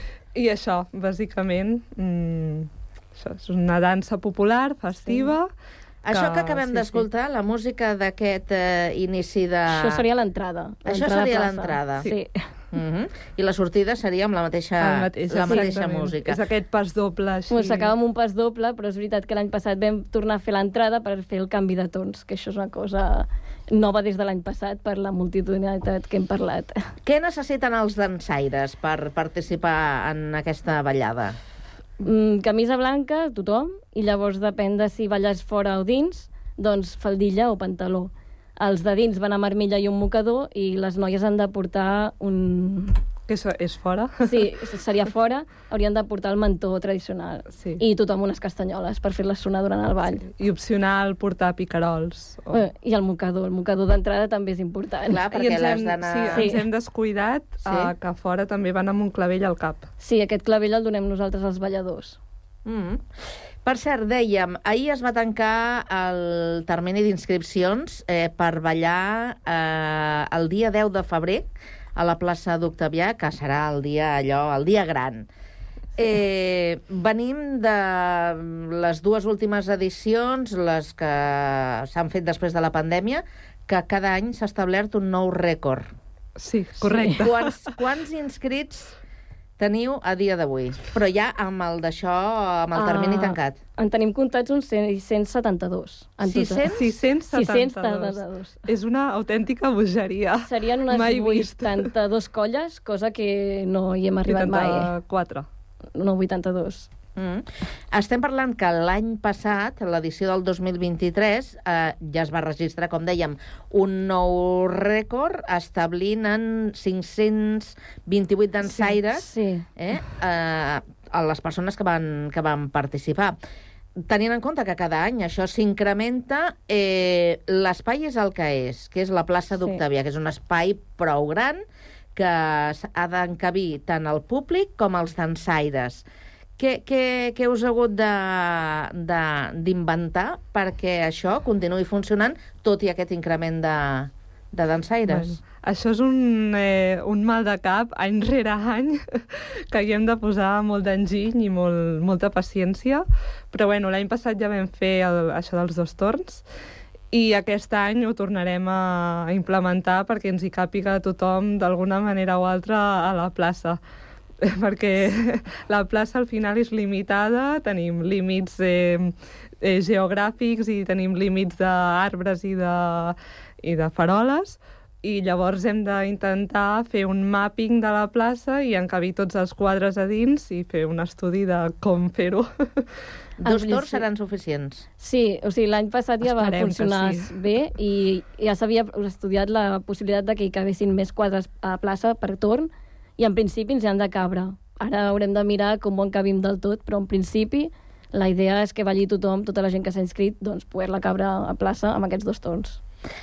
i això, bàsicament, mm, això és una dansa popular, festiva... Sí. Això que acabem d'escoltar, la música d'aquest eh, inici de... Això seria l'entrada. Això seria l'entrada. Sí. Mm -hmm. I la sortida seria amb la mateixa, mateix, la mateixa música. És aquest pas doble, així. Bueno, S'acaba amb un pas doble, però és veritat que l'any passat vam tornar a fer l'entrada per fer el canvi de tons, que això és una cosa nova des de l'any passat per la multitudinalitat que hem parlat. Què necessiten els dansaires per participar en aquesta ballada? Mm, camisa blanca, tothom, i llavors depèn de si balles fora o dins, doncs faldilla o pantaló. Els de dins van amb armilla i un mocador i les noies han de portar un... Que això és fora? Sí, seria fora, haurien de portar el mantó tradicional. Sí. I tothom unes castanyoles per fer-les sonar durant el ball. I opcional portar picarols. O... Eh, I el mocador, el mocador d'entrada també és important. Clar, I ens hem, sí, ens hem descuidat Sí. uh, que fora també van amb un clavell al cap. Sí, aquest clavell el donem nosaltres als balladors. Mm. Per cert, dèiem, ahir es va tancar el termini d'inscripcions eh, per ballar eh, el dia 10 de febrer a la plaça d'Octavià, que serà el dia allò, el dia gran. Eh, venim de les dues últimes edicions, les que s'han fet després de la pandèmia, que cada any s'ha establert un nou rècord. Sí, correcte. Quants, quants inscrits teniu a dia d'avui? Però ja amb el d'això, amb el termini Ah, tancat. En tenim comptats uns 672. En total. 672. 672. És una autèntica bogeria. Serien unes Mai vist. 82 colles, cosa que no hi hem arribat mai. 84. No, 82. Mm. Estem parlant que l'any passat, l'edició del 2023, eh, ja es va registrar, com dèiem, un nou rècord establint en 528 dansaires Sí, sí. eh, eh, a les persones que van, que van participar. Tenint en compte que cada any això s'incrementa, eh, l'espai és el que és, que és la plaça Sí. d'Octavià, que és un espai prou gran que ha d'encabir tant el públic com els dansaires. Què, què, què us ha hagut d'inventar perquè això continuï funcionant, tot i aquest increment de, de dansaires? Bueno, això és un, eh, un mal de cap, any rere any, que hi hem de posar molt d'enginy i molt, molta paciència. Però bueno, l'any passat ja vam fer el, això dels dos torns i aquest any ho tornarem a implementar perquè ens hi càpiga tothom d'alguna manera o altra a la plaça perquè la plaça al final és limitada, tenim límits eh, eh, geogràfics i tenim límits d'arbres i de, i de faroles, i llavors hem d'intentar fer un mapping de la plaça i encabir tots els quadres a dins i fer un estudi de com fer-ho. Dos torns seran suficients. Sí, o sigui, l'any passat ja va Esperem que funcionar sí. bé i ja s'havia estudiat la possibilitat de que hi cabessin més quadres a plaça per torn i en principi ens hi han de cabre. Ara haurem de mirar com ho encabim del tot, però en principi la idea és que balli tothom, tota la gent que s'ha inscrit, doncs poder-la cabre a plaça amb aquests dos torns.